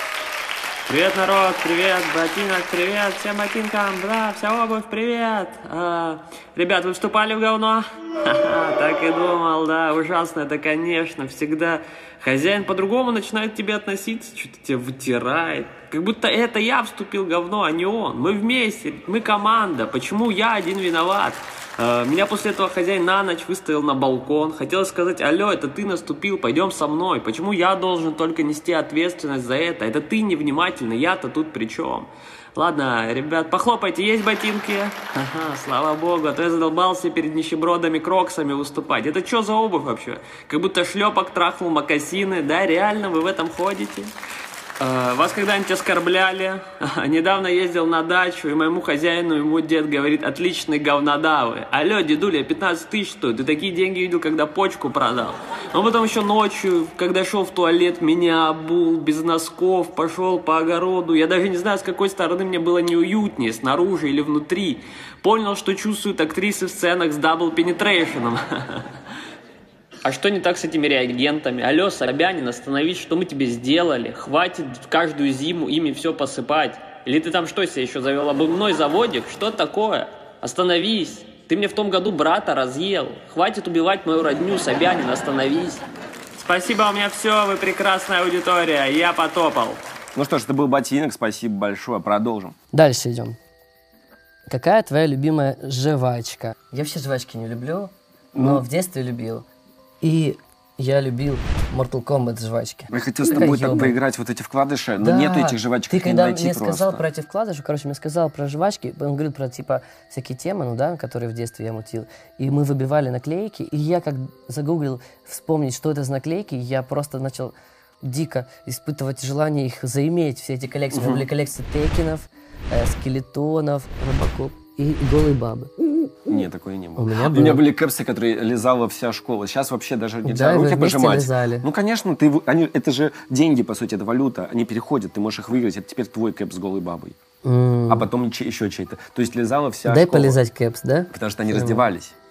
Привет, народ, привет, ботинок, привет, всем ботинкам, да, вся обувь, привет. А, ребят, вы вступали в говно? Ха-ха, так и думал, да, ужасно это, конечно, всегда хозяин по-другому начинает к тебе относиться, что-то тебя вытирает. Как будто это я вступил говно, а не он. Мы вместе, мы команда, почему я один виноват? А, Меня после этого хозяин на ночь выставил на балкон. Хотел сказать, алло, это ты наступил, пойдем со мной. Почему я должен только нести ответственность за это? Это ты невнимательный, я-то тут при чем? Ладно, ребят, похлопайте, есть ботинки? Ага, слава богу, а то я задолбался перед нищебродами кроксами выступать. Это что за обувь вообще? Как будто шлепок трахнул макасины. Да, реально, вы в этом ходите? Э, Вас когда-нибудь оскорбляли? Недавно ездил на дачу, и моему хозяину ему дед говорит, отличные говнодавы. Алло, дедуля, 15 тысяч стоит, ты такие деньги видел, когда почку продал. Но потом еще ночью, когда шел в туалет, меня обул без носков, пошел по огороду. Я даже не знаю, с какой стороны мне было неуютнее, снаружи или внутри. Понял, что чувствуют актрисы в сценах с дабл пенетрейшеном. А что не так с этими реагентами? Алло, Собянин, остановись, что мы тебе сделали? Хватит каждую зиму ими все посыпать. Или ты там что себе еще завел обувной заводик? Что такое? Остановись. Ты мне в том году брата разъел. Хватит убивать мою родню, Собянин, остановись. Спасибо, у меня все, вы прекрасная аудитория. Я потопал. Ну что ж, это был ботинок, спасибо большое, продолжим. Дальше идем. Какая твоя любимая жвачка? Я вообще жвачки не люблю, но Ну. в детстве любил. И я любил Mortal Kombat жвачки. Я хотел с тобой так поиграть вот эти вкладыши, но Да. нету этих жвачек, Ты когда мне просто. сказал про эти вкладыши, короче, мне сказал про жвачки, он говорил про, типа, всякие темы, ну да, которые в детстве я мутил. И мы выбивали наклейки, и я как загуглил вспомнить, что это за наклейки, я просто начал дико испытывать желание их заиметь, все эти коллекции. У меня были коллекции текинов, э, скелетонов, робокоп и голые бабы. Нет, такое не было. У меня У меня было. были кэпсы, которые лизала вся школа. Сейчас вообще даже нельзя Да, руки пожимать. лизали. Ну, конечно, ты, они, это же деньги, по сути, это валюта. Они переходят, ты можешь их выиграть. Это теперь твой кэп с голой бабой. М, А потом еще чей-то. То есть лизала вся Дай школа. полезать кэпс, да? Потому что они раздевались.